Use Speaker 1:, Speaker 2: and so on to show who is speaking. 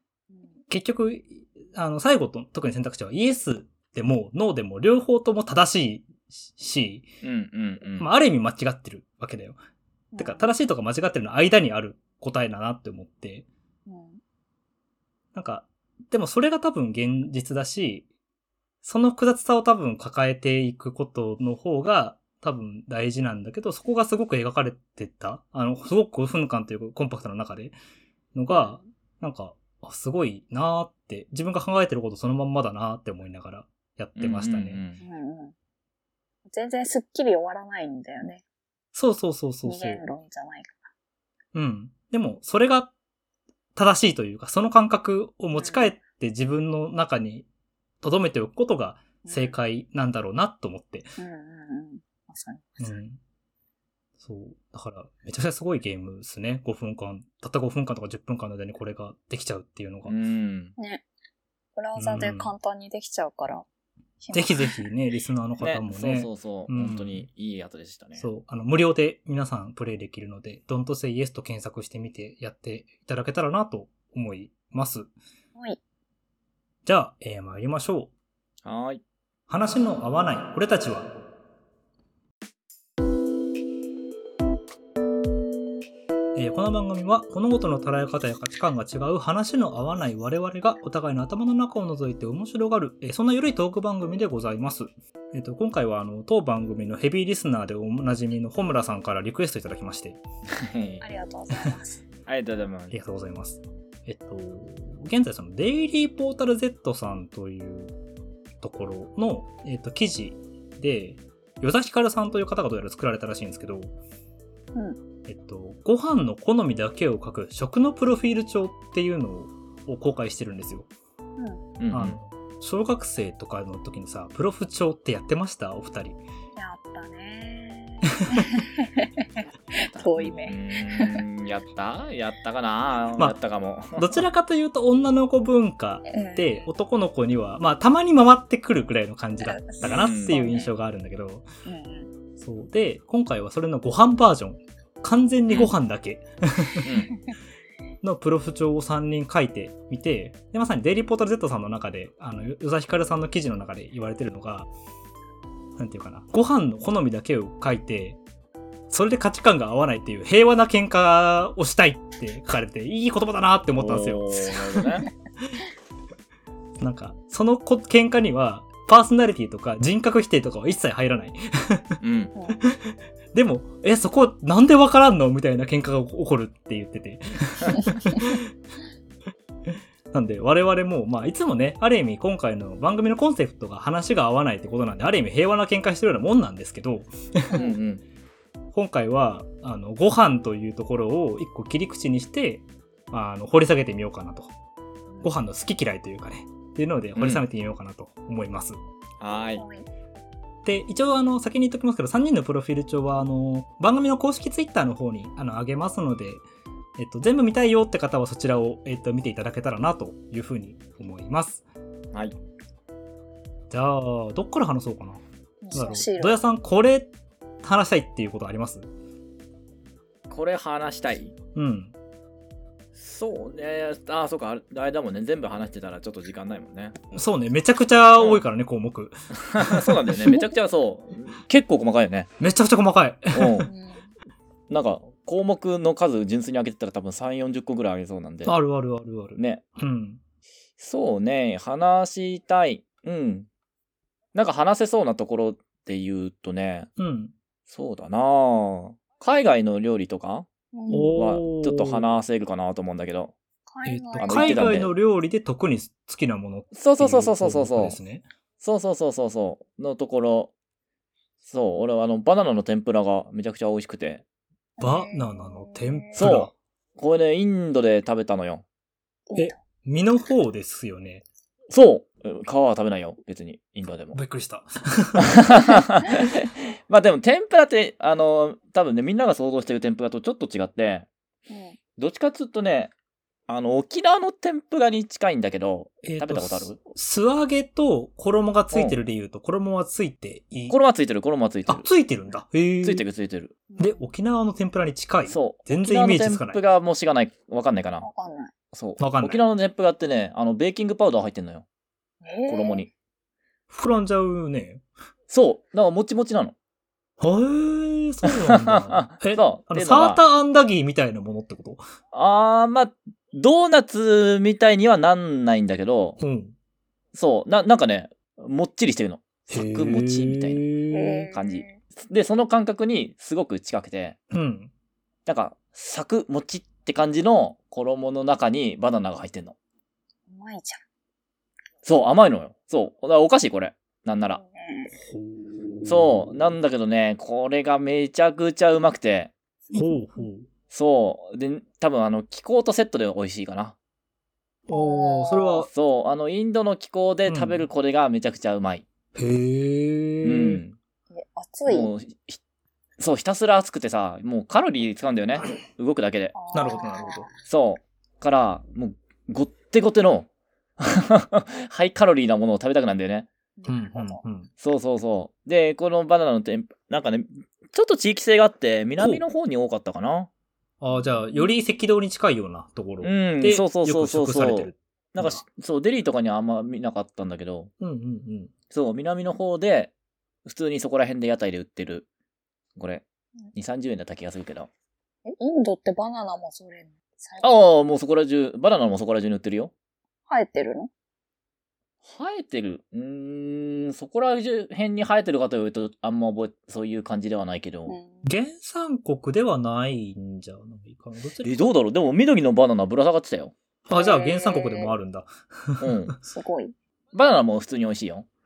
Speaker 1: 結局、あの、最後と、特に選択肢はイエスでもノーでも両方とも正しいし、
Speaker 2: うんうんうん。
Speaker 1: まあ、ある意味間違ってるわけだよ。
Speaker 3: うん。
Speaker 1: てか、正しいとか間違ってるの間にある答えだなって思って。
Speaker 3: うん
Speaker 1: なんか、でもそれが多分現実だし、その複雑さを多分抱えていくことの方が多分大事なんだけど、そこがすごく描かれてた、あの、すごく5分間というコンパクトな中で、のが、なんか、あすごいなーって、自分が考えてることそのまんまだなーって思いながらやってましたね。
Speaker 2: うんうん
Speaker 3: うんうん。全然すっきり終わらないんだよね。
Speaker 1: そうそうそうそう
Speaker 3: 二
Speaker 1: そう。
Speaker 3: 元論じゃないか
Speaker 1: うん。でも、それが正しいというか、その感覚を持ち帰って自分の中に留めておくことが
Speaker 3: ら。
Speaker 1: 正解なんだろうなと思って。
Speaker 3: うん。うんうんうん。まさに。
Speaker 1: うん。そう。だから、めちゃくちゃすごいゲームですね。5分間。たった5分間とか10分間の間にこれができちゃうっていうのが。
Speaker 2: うん。
Speaker 3: ね。ブラウザで簡単にできちゃうから。
Speaker 1: ぜひぜひね、リスナーの方もね。
Speaker 2: ね、そうそうそう、
Speaker 1: うん
Speaker 2: 本当にいいやつでしたね。
Speaker 1: そう。あの、無料で皆さんプレイできるので、Don't Say Yes と検索してみてやっていただけたらなと思います。
Speaker 3: はい。
Speaker 1: じゃあ、えー、参りましょう。
Speaker 2: は ーい。
Speaker 1: 話の合わない俺たちはえーこの番組は物事の捉え方や価値観が違う話の合わない我々がお互いの頭の中を覗いて面白がる、えーそんな緩いトーク番組でございます。えっ、と、今回はあの、当番組のヘビーリスナーでおなじみの穂村さんからリクエストいただきまして、
Speaker 3: ありがとうございます。
Speaker 2: ありがとうござ
Speaker 1: あ
Speaker 2: い
Speaker 1: りが
Speaker 2: ま
Speaker 1: とうございます。えっと、現在そのデイリーポータル Z さんというところの、えっと、記事で、与田ヒカルさんという方がどうやら作られたらしいんですけど、
Speaker 3: うん。
Speaker 1: えっと、ご飯の好みだけを書く食のプロフィール帳っていうのを公開してるんですよ。
Speaker 3: うん。
Speaker 2: す。うんうん
Speaker 1: あの小学生とかの時にさ、プロフ帳ってやってましたお 二人。
Speaker 3: やったね。
Speaker 2: った
Speaker 3: 遠い目
Speaker 2: うーんやったやったかな、
Speaker 1: まあ
Speaker 2: やったかも。
Speaker 1: どちらかというと女の子文化
Speaker 3: うん
Speaker 1: で、男の子には、まあ、たまに回ってくるくらいの感じだったかなっていう印象があるんだけど、
Speaker 3: うんうん。
Speaker 1: そう。で、今回はそれのご飯バージョン。完全にご飯だけのプロフ帳を3人書いてみて、で、まさにデイリーポータル Z さんの中で、あの、よ与田ヒカルさんの記事の中で言われてるのが、なんていうかな、ご飯の好みだけを書いて、それで価値観が合わないっていう平和な喧嘩をしたいって書かれて、いい言葉だなって
Speaker 2: うん、
Speaker 1: 思ったんですよ
Speaker 2: お。ーなるほどね。
Speaker 1: なんか、そのこ喧嘩には、パーソナリティとか人格否定とかは一切入らない。
Speaker 2: うん。
Speaker 1: でも、え、そこなんでわからんのみたいな喧嘩が起こるって言ってて。なんで、我々も、まあ、いつもね、ある意味今回の番組のコンセプトが話が合わないってことなんで、ある意味平和な喧嘩してるようなもんなんですけど、
Speaker 2: うんうん。
Speaker 1: 今回は、あの、ご飯というところを一個切り口にして、あの、掘り下げてみようかなと。ご飯の好き嫌いというかね、っていうので掘り下げてみようかなと思います。
Speaker 2: はーい。
Speaker 3: はい。
Speaker 1: で、一応、あの、先に言っときますけど、3人のプロフィール帳は、あの、番組の公式ツイッターの方に、あの、上げますので、えっと、全部見たいよって方はそちらを、えっと、見ていただけたらな、というふうに思います。
Speaker 2: はい。
Speaker 1: じゃあ、どっから話そうかな。どうだろ
Speaker 3: 味噌
Speaker 1: う。
Speaker 3: 汁
Speaker 1: 土。屋さん、これ、話したいっていうことあります
Speaker 2: これ話したい。
Speaker 1: うん。
Speaker 2: そうね。あ、そうか。あれあれだもんね。全部話してたらちょっと時間ないもん ね。
Speaker 1: そうね、めちゃくちゃ多いからね、項目。
Speaker 2: そうなんだよね。めちゃくちゃそう。結構細かいよ ね。
Speaker 1: めちゃくちゃ細かい。
Speaker 2: うん
Speaker 3: う。ん
Speaker 2: なんか項目の数純粋に開けてたら多分3、40個ぐらいありそうなんで。
Speaker 1: あるあるあるある。
Speaker 2: ね。
Speaker 1: うん。
Speaker 2: そうね。話したい。うん。なんか話せそうなところで言うとね、
Speaker 1: うん。
Speaker 2: そうだなあ海外の料理とか
Speaker 3: うん
Speaker 2: は
Speaker 1: おー
Speaker 2: ちょっと話せるかなと思うんだけど。
Speaker 3: 海
Speaker 1: えっと
Speaker 3: 外
Speaker 2: あ、の
Speaker 1: 海
Speaker 2: 言ってたん
Speaker 1: 外
Speaker 2: で
Speaker 1: の料理で特に好きなものってい
Speaker 2: そうそうそうそうそうそう
Speaker 1: 項目
Speaker 2: そう。
Speaker 1: ですね。
Speaker 2: そうそうそうそうそう。のところ。そう、俺はあの、バナナの天ぷらがめちゃくちゃ美味しくて。
Speaker 1: バナナの天ぷ
Speaker 2: そう
Speaker 1: ら。
Speaker 2: これね、インドで食べたのよ。
Speaker 1: え身の方ですよね。
Speaker 2: そううん皮は食べないよ。別に、インドでも。
Speaker 1: びっくりした。
Speaker 2: まあでも天ぷらってあの多分ねみんなが想像してる天ぷらとちょっと違って
Speaker 3: うん
Speaker 2: どっちかっつうとねあの、沖縄の天ぷらに近いんだけど、
Speaker 1: えー
Speaker 2: 食べたことある
Speaker 1: 素揚げと衣がついてる理由と衣はついていい。
Speaker 2: 衣はついてる、衣はついて
Speaker 1: あ
Speaker 2: る、。
Speaker 1: ついてるんだ。へえ。
Speaker 2: ついてる、ついてる。
Speaker 1: で、沖縄の天ぷらに近い。
Speaker 2: そう。
Speaker 1: 全然イメージつかない
Speaker 2: 沖縄の天ぷらも知らない、わかんないかな。
Speaker 3: わかんない。
Speaker 2: そう。
Speaker 1: わかんない
Speaker 2: 沖縄の天ぷらってね、あの、ベーキングパウダー入ってんのよ。
Speaker 3: えー
Speaker 2: 衣。に。
Speaker 1: 膨らんじゃうね。
Speaker 2: そう。だから、もちもちなの。。
Speaker 1: へえ、そうなんだえ、
Speaker 2: そう
Speaker 1: あ
Speaker 2: って
Speaker 1: の、
Speaker 2: いうの
Speaker 1: サ
Speaker 2: が
Speaker 1: ーターアンダギーみたいなものってこと
Speaker 2: あー、まあ、ドーナツみたいにはなんないんだけど、
Speaker 1: うん。
Speaker 2: そう。な、なんかね、もっちりしてるの。サ
Speaker 1: へえ
Speaker 2: クもちみたいな。
Speaker 3: へー
Speaker 2: 感じで、その感覚にすごく近くて、
Speaker 1: うん。
Speaker 2: なんか、サク、もちって感じの衣の中にバナナが入ってんの。
Speaker 3: うまいじ
Speaker 2: そう、甘いのよ。そう。だからおかしい、これ。なんな
Speaker 3: ゃん。
Speaker 2: ら。
Speaker 3: いいね
Speaker 2: そう。なん
Speaker 1: ほ
Speaker 2: だけどね、これがめちゃくちゃうまくて。
Speaker 1: うほう。
Speaker 2: そう。で、多分あの、気候とセットで美味しいかな。
Speaker 1: おー、それは、
Speaker 2: そう。あの、インドの気候で食べるこれがめちゃくちゃうまい。
Speaker 1: へえ。
Speaker 2: うん。
Speaker 3: え熱い。
Speaker 2: もうひ、そう、ひたすら熱くてさ、もうカロリー使うんだ よね。動くだけで。
Speaker 3: あー
Speaker 1: なるほど、なるほど。
Speaker 2: そう。から、もう、ごってごての、 ハイカロリーなものを食べたくなんだよね。
Speaker 1: うん、う
Speaker 3: なる
Speaker 1: ん
Speaker 3: ほ、
Speaker 1: うん。
Speaker 2: そうそうそう。で、このバナナの天ぷなんかね、ちょっと地域性があって、南の方に多かったかな。
Speaker 1: ああ、じゃあ、より赤道に近いようなところ。
Speaker 2: うん
Speaker 1: で、
Speaker 2: そうそうそうそう
Speaker 1: よく食されてる。
Speaker 2: なんかし、そう、デリーとかにはあんま見なかったんだけど、
Speaker 1: うん、うん、うん。
Speaker 2: そう、南の方で、普通にそこら辺で屋台で売ってる、これ
Speaker 3: うん、
Speaker 2: 2、30円だった気がするけど。
Speaker 3: ど。えインドってバナナもそれ、最近
Speaker 2: ああ、もうそこら中、バナナもそこら中に売ってるよ。
Speaker 3: 生えてるの
Speaker 2: 生えてるうーん、そこら辺に生えてるかというと、あんま覚え、そういう感じではないけど。
Speaker 3: うん
Speaker 1: 原産国ではないんじゃないかな。どっち
Speaker 2: え、どうだろうでも緑のバナナぶら下がってたよ。
Speaker 1: あ、じゃあ原産国でもあるんだ。
Speaker 2: うん。
Speaker 3: すごい。
Speaker 2: バナナも普通に美味しいよ。